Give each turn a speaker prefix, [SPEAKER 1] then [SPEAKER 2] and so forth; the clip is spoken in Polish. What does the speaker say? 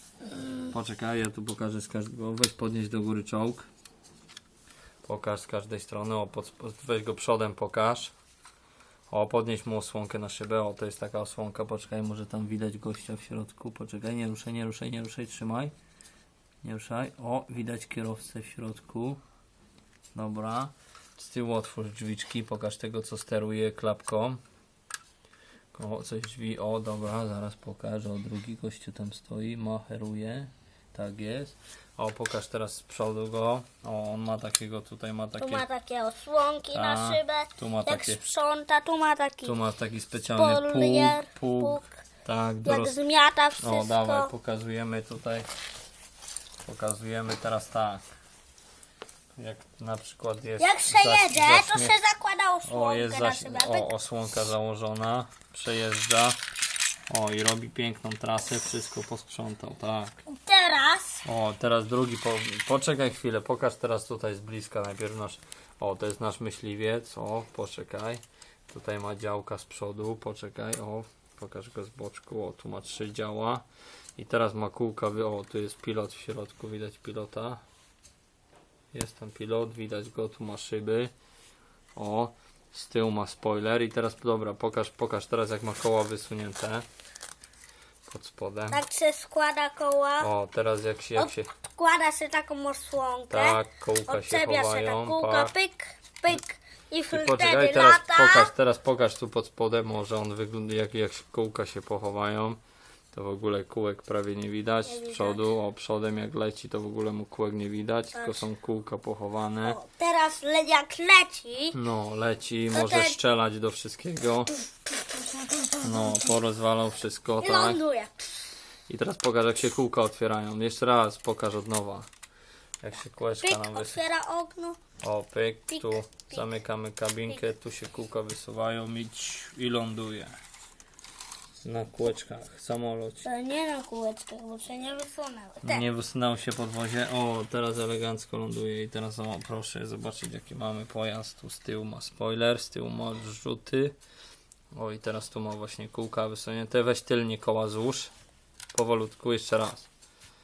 [SPEAKER 1] Poczekaj, ja tu pokażę z każdego. Weź podnieść do góry czołg. Pokaż z każdej strony. O, pod, weź go przodem, pokaż. O, podnieś mu osłonkę na szybę. O, to jest taka osłonka. Poczekaj, może tam widać gościa w środku. Poczekaj, nie ruszaj, nie ruszaj, nie ruszaj, trzymaj. Nie ruszaj. O, widać kierowcę w środku. Dobra. Z tyłu otwórz drzwiczki, pokaż tego, co steruje klapką. O, coś drzwi, o dobra, zaraz pokażę, o drugi gościu tam stoi, macheruje, tak jest. O, pokaż teraz z przodu go, o, on ma takiego, tutaj ma
[SPEAKER 2] Tu
[SPEAKER 1] takie,
[SPEAKER 2] ma takie osłonki na szybę.
[SPEAKER 1] tu ma
[SPEAKER 2] Jak
[SPEAKER 1] takie-
[SPEAKER 2] sprząta, tu ma taki
[SPEAKER 1] tu ma taki specjalny
[SPEAKER 2] polier,
[SPEAKER 1] pług, pług,
[SPEAKER 2] pług.
[SPEAKER 1] tak, do
[SPEAKER 2] Jak zmiata wszystko.
[SPEAKER 1] O, dawaj, pokazujemy tutaj, pokazujemy teraz tak. Jak na przykład jest...
[SPEAKER 2] Jak przejedzie,
[SPEAKER 1] zaś-
[SPEAKER 2] to
[SPEAKER 1] zaśmie-
[SPEAKER 2] się zakłada osłonkę
[SPEAKER 1] O, jest
[SPEAKER 2] na
[SPEAKER 1] zaś,
[SPEAKER 2] szybę.
[SPEAKER 1] o, osłonka założona, przejeżdża. O, i robi piękną trasę, wszystko posprzątał, tak.
[SPEAKER 2] Teraz
[SPEAKER 1] O, teraz drugi, po, poczekaj chwilę, pokaż teraz tutaj z bliska najpierw nasz, o, to jest nasz myśliwiec, o, poczekaj. Tutaj ma działka z przodu, poczekaj, o, pokaż go z boczku, o, tu ma trzy działa. I teraz ma kółka, wy- o, tu jest pilot w środku, widać pilota. Jest tam pilot, widać go, tu ma szyby. O, z tyłu ma spoiler i teraz, dobra, pokaż, pokaż teraz jak ma koła wysunięte. Pod spodem.
[SPEAKER 2] tak się składa koła.
[SPEAKER 1] O, teraz jak się, jak się,
[SPEAKER 2] Odkłada się taką osłonkę.
[SPEAKER 1] tak, kołka się
[SPEAKER 2] Odczepia się
[SPEAKER 1] chowają,
[SPEAKER 2] kółka, pyk, pyk. I
[SPEAKER 1] I poczekaj, teraz
[SPEAKER 2] lata.
[SPEAKER 1] pokaż, teraz pokaż tu pod spodem, może on wygląda, jak, jak kółka się pochowają, to w ogóle kółek prawie nie widać, z przodu, o przodem jak leci, to w ogóle mu kółek nie widać, tylko są kółka pochowane.
[SPEAKER 2] O, teraz le- jak leci,
[SPEAKER 1] No, leci, może
[SPEAKER 2] ten-
[SPEAKER 1] strzelać do wszystkiego. No, porozwalał wszystko,
[SPEAKER 2] i
[SPEAKER 1] tak.
[SPEAKER 2] ląduje.
[SPEAKER 1] I teraz pokaż, jak się kółka otwierają. Jeszcze raz pokaż od nowa. Jak się kółeczka
[SPEAKER 2] Pyk,
[SPEAKER 1] nam wysuwa.
[SPEAKER 2] otwiera okno.
[SPEAKER 1] O, pyk,
[SPEAKER 2] Pik,
[SPEAKER 1] tu
[SPEAKER 2] pik,
[SPEAKER 1] zamykamy kabinkę, tu się kółka wysuwają i, ć- i ląduje. Na kółeczkach, samolot.
[SPEAKER 2] To nie na kółeczkach, bo się nie wysunęły. Te.
[SPEAKER 1] Nie wysunął się podwozie. O, teraz elegancko ląduje i teraz o, proszę zobaczyć jaki mamy pojazd. Tu z tyłu ma spoiler, z tyłu ma rzuty. O i teraz tu ma właśnie kółka wysunięte. Weź tylnie koła złóż. Powolutku, jeszcze raz.